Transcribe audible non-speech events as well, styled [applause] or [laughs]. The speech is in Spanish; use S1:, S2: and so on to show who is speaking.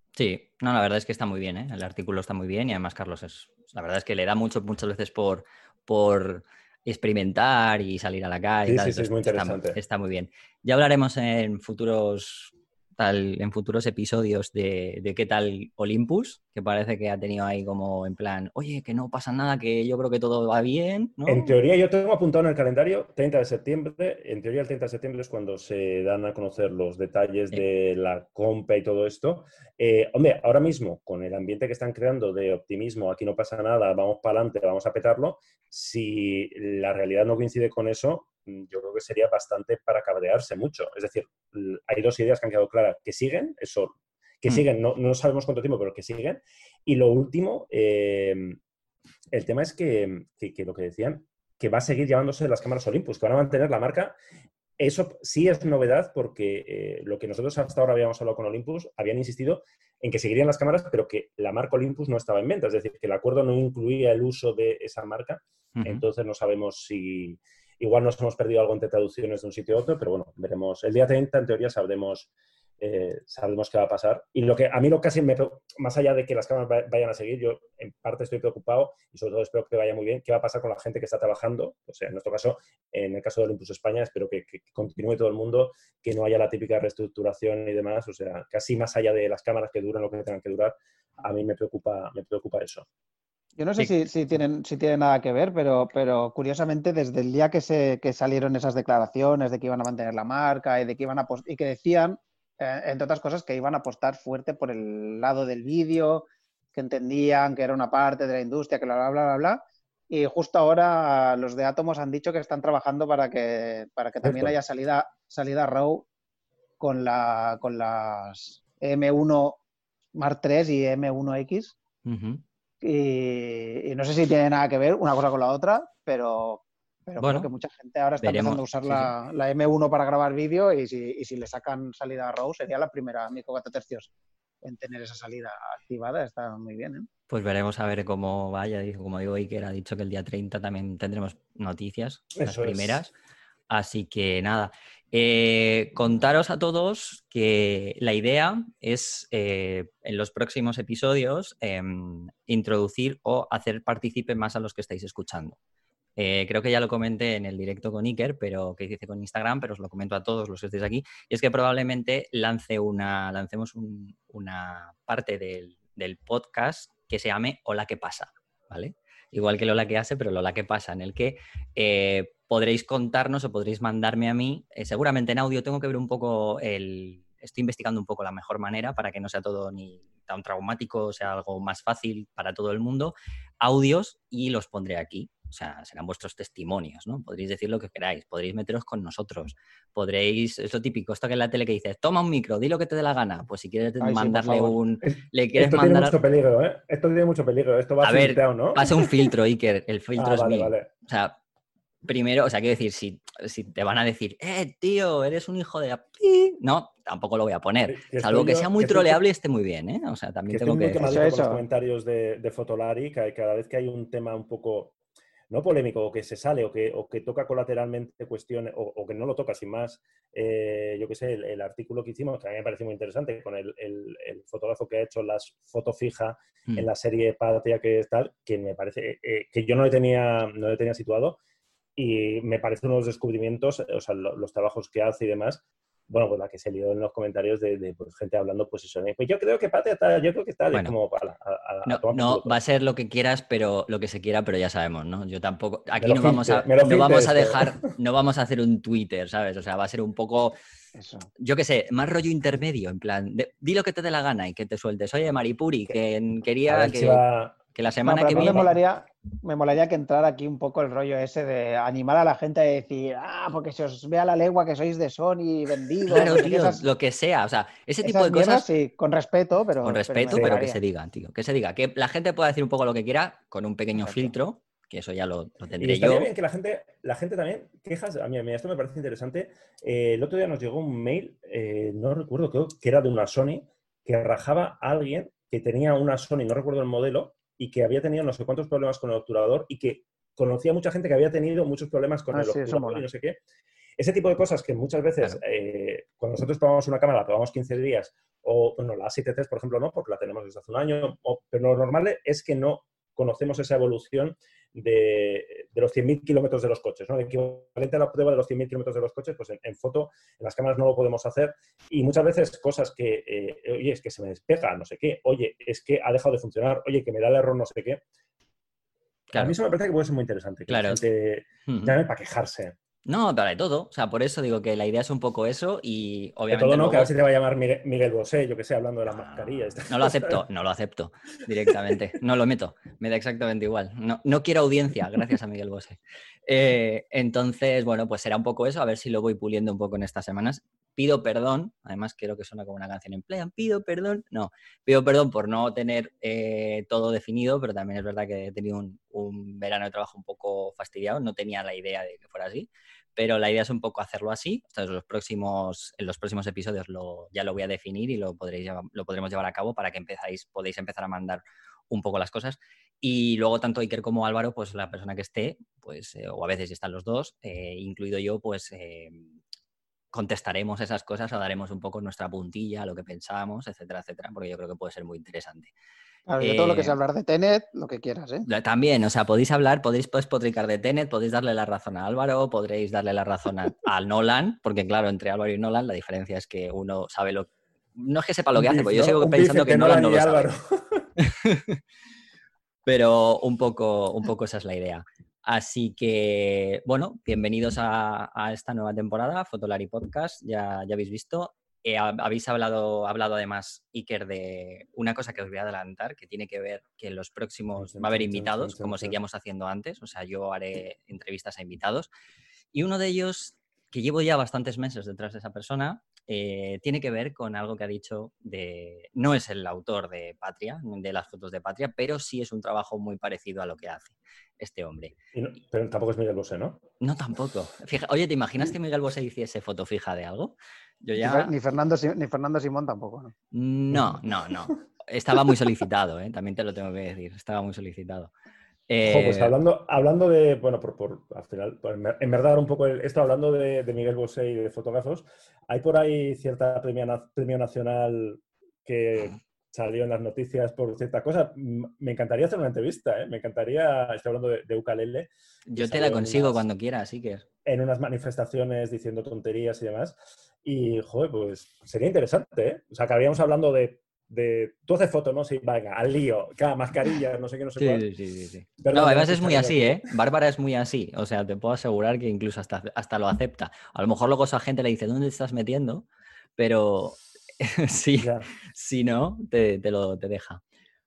S1: Sí, no, la verdad es que está muy bien, ¿eh? el artículo está muy bien y además Carlos es, la verdad es que le da mucho, muchas veces por, por experimentar y salir a la calle.
S2: Sí, sí, es muy interesante.
S1: Está, muy bien. Ya hablaremos en futuros, en futuros episodios de, de, qué tal Olympus, que parece que ha tenido ahí como en plan, oye, que no pasa nada, que yo creo que todo va bien.
S2: En teoría, yo tengo apuntado en el calendario 30 de septiembre. En teoría, el 30 de septiembre es cuando se dan a conocer los detalles de la compra y todo esto. Eh, hombre, ahora mismo, con el ambiente que están creando de optimismo, aquí no pasa nada, vamos para adelante, vamos a petarlo. Si la realidad no coincide con eso, yo creo que sería bastante para cabrearse mucho. Es decir, hay dos ideas que han quedado claras, que siguen, eso que mm. siguen, no, no, sabemos cuánto tiempo, pero que siguen. Y lo último, eh, el tema es que, que, lo que decían, que va a seguir llamándose las cámaras Olympus, que van a mantener la marca. Eso sí es novedad porque eh, lo que nosotros hasta ahora habíamos hablado con Olympus, habían insistido en que seguirían las cámaras, pero que la marca Olympus no estaba en venta, es decir, que el acuerdo no incluía el uso de esa marca. Entonces no sabemos si, igual nos hemos perdido algo entre traducciones de un sitio a otro, pero bueno, veremos. El día 30, en teoría, sabremos eh, qué va a pasar. Y lo que a mí lo casi me, más allá de que las cámaras vayan a seguir, yo en parte estoy preocupado y sobre todo espero que vaya muy bien, qué va a pasar con la gente que está trabajando. O sea, en nuestro caso, en el caso del Impulso España, espero que, continúe todo el mundo, que no haya la típica reestructuración y demás. O sea, casi más allá de las cámaras que duran lo que tengan que durar, a mí me preocupa, me preocupa eso.
S3: Yo no sé si, si, tienen, si nada que ver, pero, pero curiosamente desde el día que, se, que salieron esas declaraciones de que iban a mantener la marca y de que iban a y que decían eh, entre otras cosas, que iban a apostar fuerte por el lado del vídeo, que entendían que era una parte de la industria, que bla, bla, bla, bla, bla. Y justo ahora los de Atomos han dicho que están trabajando para que, para que también haya salida, salida RAW con, la, con las M1 Mark III y M1X. Y, y, no sé si tiene nada que ver una cosa con la otra, pero pero bueno, creo que mucha gente ahora está empezando a usar la, M1 para grabar vídeo y si, le sacan salida a RAW sería la primera micro 4 tercios en tener esa salida activada. Está muy bien. ¿eh?
S1: Pues veremos a ver cómo vaya. Como digo, Iker ha dicho que el día 30 también tendremos noticias, las primeras. Así que nada, eh, contaros a todos que la idea es eh, en los próximos episodios em, introducir o hacer partícipe más a los que estáis escuchando. Eh, creo que ya lo comenté en el directo con Iker, pero que hice con Instagram, pero os lo comento a todos los que estéis aquí. Y es que probablemente lance una, lancemos una parte del, podcast que se llame Hola, ¿qué pasa? ¿Vale? Igual que el Hola, ¿qué hace? Pero el Hola, ¿qué pasa? En el que eh, podréis contarnos o podréis mandarme a mí, eh, seguramente en audio tengo que ver un poco el... Estoy investigando un poco la mejor manera para que no sea todo ni tan traumático, sea algo más fácil para todo el mundo, audios y los pondré aquí. O sea, serán vuestros testimonios, ¿no? Podréis decir lo que queráis, podréis meteros con nosotros, podréis, es lo típico, esto que en la tele que dices, toma un micro, di lo que te dé la gana, pues si quieres mandarle un...
S2: le quieres esto tiene mucho peligro, ¿eh? Esto tiene mucho peligro, esto va a,
S1: ver, ¿no? Pasa un [laughs] filtro, Iker, el filtro ah, es mío. O sea, primero, o sea, quiero decir, si, si te van a decir, eh, tío, eres un hijo de... No, tampoco lo voy a poner. Salvo que sea muy troleable y esté muy bien, ¿eh? O sea, también tengo que...
S2: Muy con los comentarios de, de Fotolari, que cada vez que hay un tema un poco no polémico, o que se sale, o que, o que toca colateralmente cuestiones, o, que no lo toca sin más, eh, yo qué sé, el, artículo que hicimos, que a mí me parece muy interesante, con el, fotógrafo que ha hecho las fotos fijas en mm. la serie Patria que es tal, que me parece, eh, que yo no le tenía, no le tenía situado, y me parece unos descubrimientos, o sea, los trabajos que hace y demás, bueno, pues la que se lió en los comentarios de, pues, gente hablando, pues eso, pues yo creo que Pate está, yo creo que está como
S1: no, va a ser lo que quieras, pero lo que se quiera, pero ya sabemos, ¿no? Yo tampoco, aquí no vamos a, no vamos a dejar, [laughs] no vamos a hacer un Twitter, ¿sabes? O sea, va a ser un poco, yo qué sé, más rollo intermedio, en plan, di lo que te dé la gana y que te sueltes. Oye, Maripuri, que quería que... Que la semana que viene.
S3: Me molaría, me molaría que entrara aquí un poco el rollo ese de animar a la gente a decir, ah, porque se os vea la lengua que sois de Sony vendidos.
S1: Claro, tío, lo que sea. O sea, ese tipo de cosas.
S3: Sí, con respeto, pero.
S1: Con respeto, pero, que se digan, tío. Que se diga. Que la gente pueda decir un poco lo que quiera con un pequeño filtro, que eso ya lo, lo tendré
S2: y
S1: yo.
S2: bien que la gente, la gente también quejas. A mí, a mí esto me parece interesante. Eh, el otro día nos llegó un mail, eh, no recuerdo, creo que era de una Sony, que rajaba a alguien que tenía una Sony, no recuerdo el modelo, y que había tenido no sé cuántos problemas con el obturador y que conocía mucha gente que había tenido muchos problemas con ah, el obturador y no sé qué. Ese tipo de cosas que muchas veces, eh, cuando nosotros probamos una cámara, la probamos 15 días, o bueno, la A7 por ejemplo, no, porque la tenemos desde hace un año, pero lo normal es que no conocemos esa evolución de, los 100.000 kilómetros de los coches. ¿no? El equivalente a la prueba de los 100.000 kilómetros de los coches, pues en, foto, en las cámaras no lo podemos hacer. Y muchas veces cosas que, eh, oye, es que se me despega, no sé qué, oye, es que ha dejado de funcionar, oye, que me da el error, no sé qué. A mí eso me parece que puede ser muy interesante. Que claro. la gente llame para quejarse.
S1: No, para de todo. O sea, por eso digo que la idea es un poco eso y obviamente.
S2: De todo, ¿no? Que a ver si te va a llamar Miguel, Bosé, yo que sé, hablando de las mascarillas. [laughs]
S1: No lo acepto, no lo acepto directamente. No lo meto. Me da exactamente igual. No, no quiero audiencia, gracias a Miguel Bosé. Eh, entonces, bueno, pues será un poco eso, a ver si lo voy puliendo un poco en estas semanas. Pido perdón, además creo que suena como una canción en plan, pido perdón. No, pido perdón por no tener eh, todo definido, pero también es verdad que he tenido un, verano de trabajo un poco fastidiado, no tenía la idea de que fuera así pero la idea es un poco hacerlo así. en los próximos, en los próximos episodios lo, ya lo voy a definir y lo, podréis, podremos llevar a cabo para que empezáis, podéis empezar a mandar un poco las cosas. Y luego tanto Iker como Álvaro, pues la persona que esté, pues, eh, o a veces están los dos, eh, incluido yo, pues contestaremos esas cosas o daremos un poco nuestra puntilla, lo que pensábamos, etcétera, etcétera, porque yo creo que puede ser muy interesante.
S3: de todo lo que es hablar de Tenet, lo que quieras, ¿eh?
S1: También, o sea, podéis hablar, podéis potricar de Tenet, podéis darle la razón a Álvaro, podréis darle la razón a, [laughs] Nolan, porque claro, entre Álvaro y Nolan la diferencia es que uno sabe lo... No es que sepa lo que hace, porque yo sigo pensando que Nolan no lo sabe. [laughs] Pero un poco, un poco esa es la idea. Así que, bueno, bienvenidos a, esta nueva temporada, Fotolari Podcast, ya, ya habéis visto. Eh, habéis hablado, hablado además, Iker, de una cosa que os voy a adelantar, que tiene que ver que en los próximos va a haber invitados, como seguíamos haciendo antes, o sea, yo haré entrevistas a invitados. Y uno de ellos, que llevo ya bastantes meses detrás de esa persona, eh, tiene que ver con algo que ha dicho de... No es el autor de Patria, de las fotos de Patria, pero sí es un trabajo muy parecido a lo que hace este hombre.
S2: pero tampoco es Miguel Bosé, ¿no?
S1: No, tampoco. oye, ¿te imaginas que Miguel Bosé hiciese foto fija de algo?
S3: Yo ya... ni, Fernando, ni Fernando Simón tampoco, ¿no?
S1: No, no, no. Estaba muy solicitado, ¿eh? también te lo tengo que decir. Estaba muy solicitado.
S2: Pues eh, hablando, hablando de, bueno, por, al final, en verdad un poco esto, hablando de, Miguel Bosé y de fotógrafos, hay por ahí cierta premio, premio nacional que salió en las noticias por cierta cosa. Me encantaría hacer una entrevista, ¿eh? me encantaría, estoy hablando de, de Ukalele.
S1: Yo te la consigo cuando quieras, sí que.
S2: En unas manifestaciones diciendo tonterías y demás. Y, joder, pues sería interesante, ¿eh? O sea, acabaríamos hablando de, de tú haces fotos, ¿no? Sí, venga, al lío, cada mascarilla, no sé qué, no sé
S1: sí, Sí, sí, sí. no, además es muy así, ¿eh? Bárbara es muy así. O sea, te puedo asegurar que incluso hasta, hasta lo acepta. A lo mejor luego esa gente le dice, ¿dónde te estás metiendo? Pero [laughs] sí, si no, te, lo te deja.